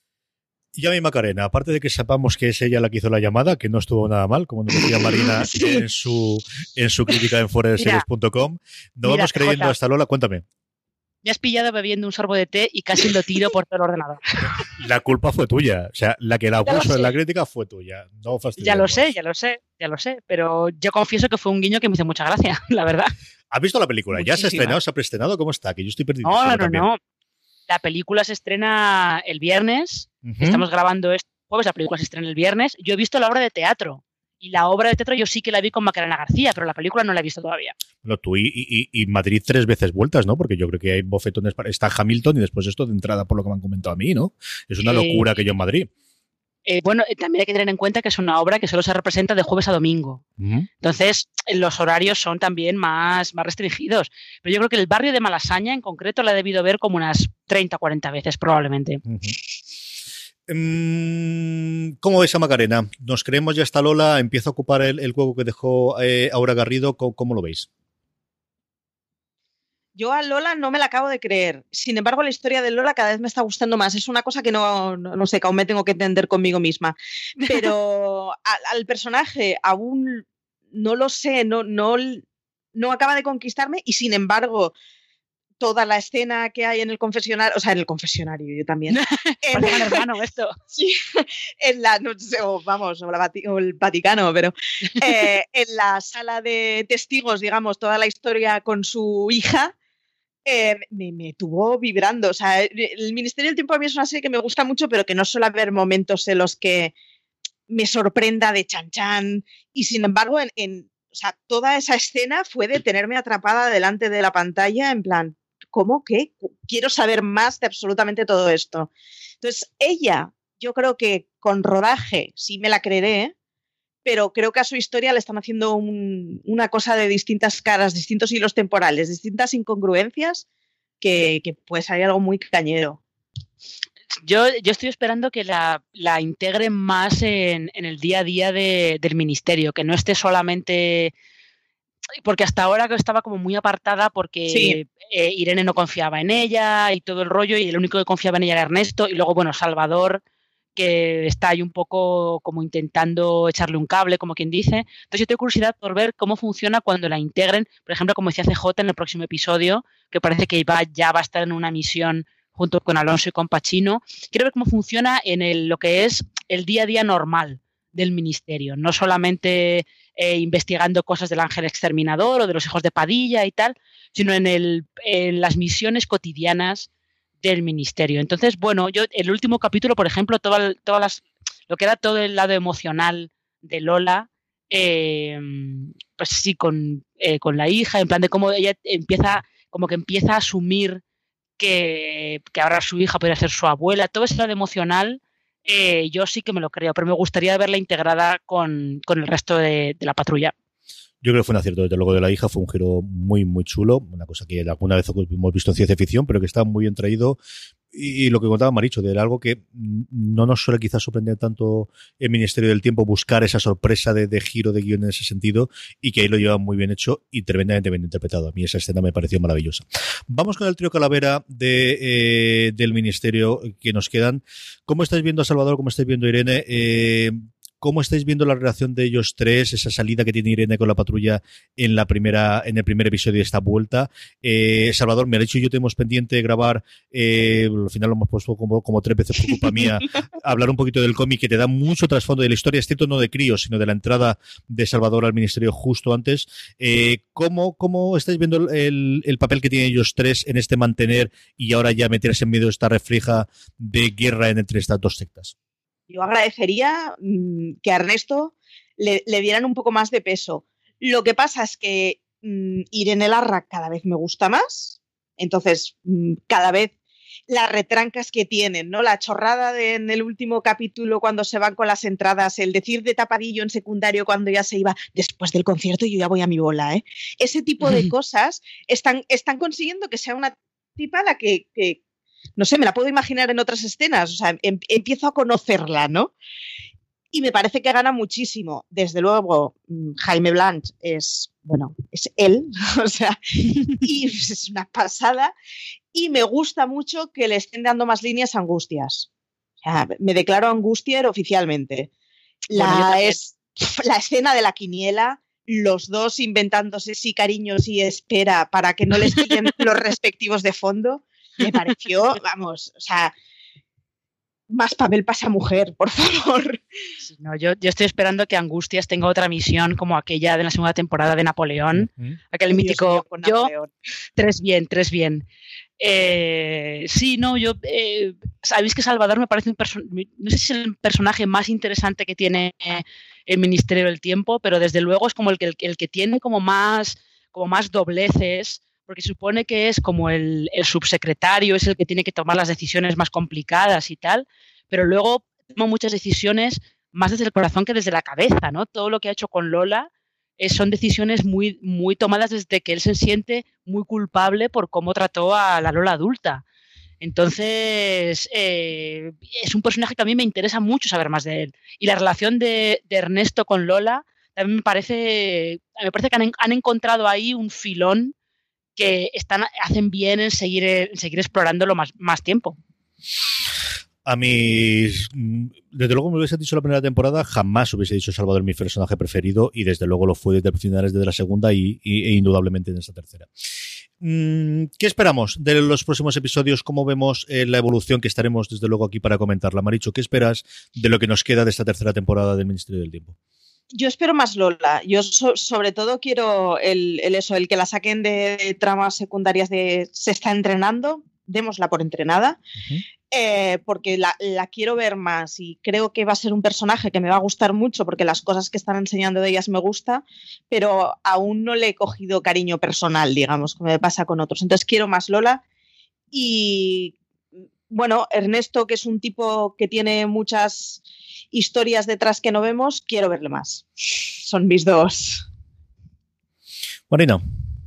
Y a mi Macarena, aparte de que sepamos que es ella la que hizo la llamada, que no estuvo nada mal, como nos decía Marina sí. en su en su crítica en fuera de series.com, no mira, vamos creyendo hasta Lola, cuéntame me has pillado bebiendo un sorbo de té y casi lo tiro por todo el ordenador. La culpa fue tuya. O sea, la que la puso en la crítica fue tuya. No ya lo sé, ya lo sé, ya lo sé. Pero yo confieso que fue un guiño que me hizo mucha gracia, la verdad. ¿Has visto la película? Muchísima. ¿Ya se ha estrenado? ¿Se ha preestrenado? ¿Cómo está? Que yo estoy perdido. No, no, no, no. La película se estrena el viernes. Uh -huh. Estamos grabando este jueves. La película se estrena el viernes. Yo he visto la obra de teatro. Y la obra de teatro yo sí que la vi con Macarena García, pero la película no la he visto todavía. No, tú y, y, y, Madrid tres veces vueltas, ¿no? Porque yo creo que hay bofetones para... Está Hamilton y después esto de entrada por lo que me han comentado a mí, ¿no? Es una locura eh, que yo en Madrid. eh, bueno, eh, también hay que tener en cuenta que es una obra que solo se representa de jueves a domingo. Entonces, los horarios son también más, más restringidos. Pero yo creo que el barrio de Malasaña en concreto la he debido ver como unas 30 o 40 veces probablemente. Em, ¿Cómo ves a Macarena? ¿Nos creemos ya está Lola? ¿Empieza a ocupar el, juego que dejó eh, Aura Garrido? ¿Cómo, lo veis? Yo a Lola no me la acabo de creer. Sin embargo, la historia de Lola cada vez me está gustando más. Es una cosa que no, no, sé, que aún me tengo que entender conmigo misma. Pero al, personaje aún no lo sé, no, no, no acaba de conquistarme y sin embargo toda la escena que hay en el confesionario, o sea, en el confesionario yo también. en el hermano esto. Sí, en la, no sé, vamos, o, el Vaticano, pero eh, en la sala de testigos, digamos, toda la historia con su hija. Eh, me, tuvo vibrando. O sea, el Ministerio del Tiempo a mí es una serie que me gusta mucho, pero que no suele haber momentos en los que me sorprenda de chan chan. Y sin embargo, en, en o sea, toda esa escena fue de tenerme atrapada delante de la pantalla en plan, ¿cómo que? Quiero saber más de absolutamente todo esto. Entonces, ella, yo creo que con rodaje sí me la creeré, pero creo que a su historia le están haciendo una cosa de distintas caras, distintos hilos temporales, distintas incongruencias, que, puede salir algo muy cañero. Yo, yo, estoy esperando que la, la integren más en, el día a día del ministerio, que no esté solamente porque hasta ahora estaba como muy apartada porque eh, Irene no confiaba en ella y todo el rollo y el único que confiaba en ella era Ernesto y luego, bueno, Salvador que está ahí un poco como intentando echarle un cable, como quien dice. Entonces yo tengo curiosidad por ver cómo funciona cuando la integren, por ejemplo, como decía CJ en el próximo episodio, que parece que va, ya va a estar en una misión junto con Alonso y con Pachino. Quiero ver cómo funciona en el, lo que es el día a día normal del ministerio, no solamente eh, investigando cosas del ángel exterminador o de los hijos de Padilla y tal, sino en, el, las misiones cotidianas del ministerio. Entonces, bueno, yo el último capítulo, por ejemplo, todas las, lo que era todo el lado emocional de Lola, eh, pues sí, con, eh, con, la hija, en plan de cómo ella empieza, como que empieza a asumir que, que ahora su hija puede ser su abuela, todo ese lado emocional eh, yo sí que me lo creo, pero me gustaría verla integrada con, el resto de, la patrulla. Yo creo que fue un acierto, desde luego, de la hija. Fue un giro muy, muy chulo. Una cosa que alguna vez hemos visto en ciencia ficción, pero que está muy bien traído. Y, lo que contaba Maricho, de algo que no nos suele quizás sorprender tanto el Ministerio del Tiempo, buscar esa sorpresa de, giro de guion en ese sentido, y que ahí lo lleva muy bien hecho y tremendamente bien interpretado. A mí esa escena me pareció maravillosa. Vamos con el trío Calavera de, eh, del Ministerio que nos quedan. ¿Cómo estáis viendo a Salvador? ¿Cómo estáis viendo a Irene? Eh, ¿Cómo estáis viendo la relación de ellos tres, esa salida que tiene Irene con la patrulla en la primera, en el primer episodio de esta vuelta? Eh, Salvador, me ha dicho yo tenemos pendiente de grabar, eh, al final lo hemos puesto como, como tres veces por culpa mía, hablar un poquito del cómic que te da mucho trasfondo de la historia, es cierto no de críos, sino de la entrada de Salvador al ministerio justo antes. Eh, ¿cómo, ¿Cómo estáis viendo el, el, papel que tienen ellos tres en este mantener y ahora ya meterse en medio de esta refleja de guerra entre estas dos sectas? Yo agradecería mm, que a Ernesto le, dieran un poco más de peso. Lo que pasa es que mm, Irene Larra cada vez me gusta más, entonces mm, cada vez las retrancas que tienen, ¿no? La chorrada de, en el último capítulo cuando se van con las entradas, el decir de tapadillo en secundario cuando ya se iba, después del concierto yo ya voy a mi bola, ¿eh? Ese tipo de cosas están, están consiguiendo que sea una tipa la que, no sé, me la puedo imaginar en otras escenas, o sea, em, empiezo a conocerla, ¿no? Y me parece que gana muchísimo. Desde luego, mm, Jaime Blanch es, bueno, es él, o sea, y es una pasada. Y me gusta mucho que le estén dando más líneas a Angustias. O sea, me declaro Angustier oficialmente. La, es, la escena de la quiniela, los dos inventándose sí cariños y espera para que no les quiten los respectivos de fondo me pareció, vamos, o sea, más papel pasa mujer, por favor. No, yo, yo, estoy esperando que Angustias tenga otra misión como aquella de la segunda temporada de Napoleón, aquel mítico. yo, tres bien, tres bien. Eh, sí, no, yo. Eh, Sabéis que Salvador me parece un personaje. No sé si es el personaje más interesante que tiene el Ministerio del Tiempo, pero desde luego es como el que, el que tiene como más, como más dobleces porque supone que es como el, subsecretario, es el que tiene que tomar las decisiones más complicadas y tal, pero luego toma muchas decisiones más desde el corazón que desde la cabeza, ¿no? Todo lo que ha hecho con Lola eh, son decisiones muy, muy tomadas desde que él se siente muy culpable por cómo trató a la Lola adulta. Entonces, eh, es un personaje que a mí me interesa mucho saber más de él. Y la relación de, Ernesto con Lola también me parece, me parece que han, encontrado ahí un filón que están, hacen bien en seguir, en seguir explorándolo más, más tiempo. A mí, desde luego me hubiese dicho la primera temporada, jamás hubiese dicho Salvador mi personaje preferido y desde luego lo fue desde finales de la segunda y, e indudablemente en esta tercera. Mm, ¿Qué esperamos de los próximos episodios? ¿Cómo vemos eh, la evolución que estaremos desde luego aquí para comentarla? Maricho, ¿qué esperas de lo que nos queda de esta tercera temporada del Ministerio del Tiempo? Yo espero más Lola. Yo sobre todo quiero el, eso, el que la saquen de, tramas secundarias de se está entrenando, démosla por entrenada. Eh, porque la, quiero ver más y creo que va a ser un personaje que me va a gustar mucho porque las cosas que están enseñando de ellas me gusta, pero aún no le he cogido cariño personal, digamos, como me pasa con otros. Entonces quiero más Lola y bueno, Ernesto, que es un tipo que tiene muchas historias detrás que no vemos, quiero verle más. Son mis dos. Marina.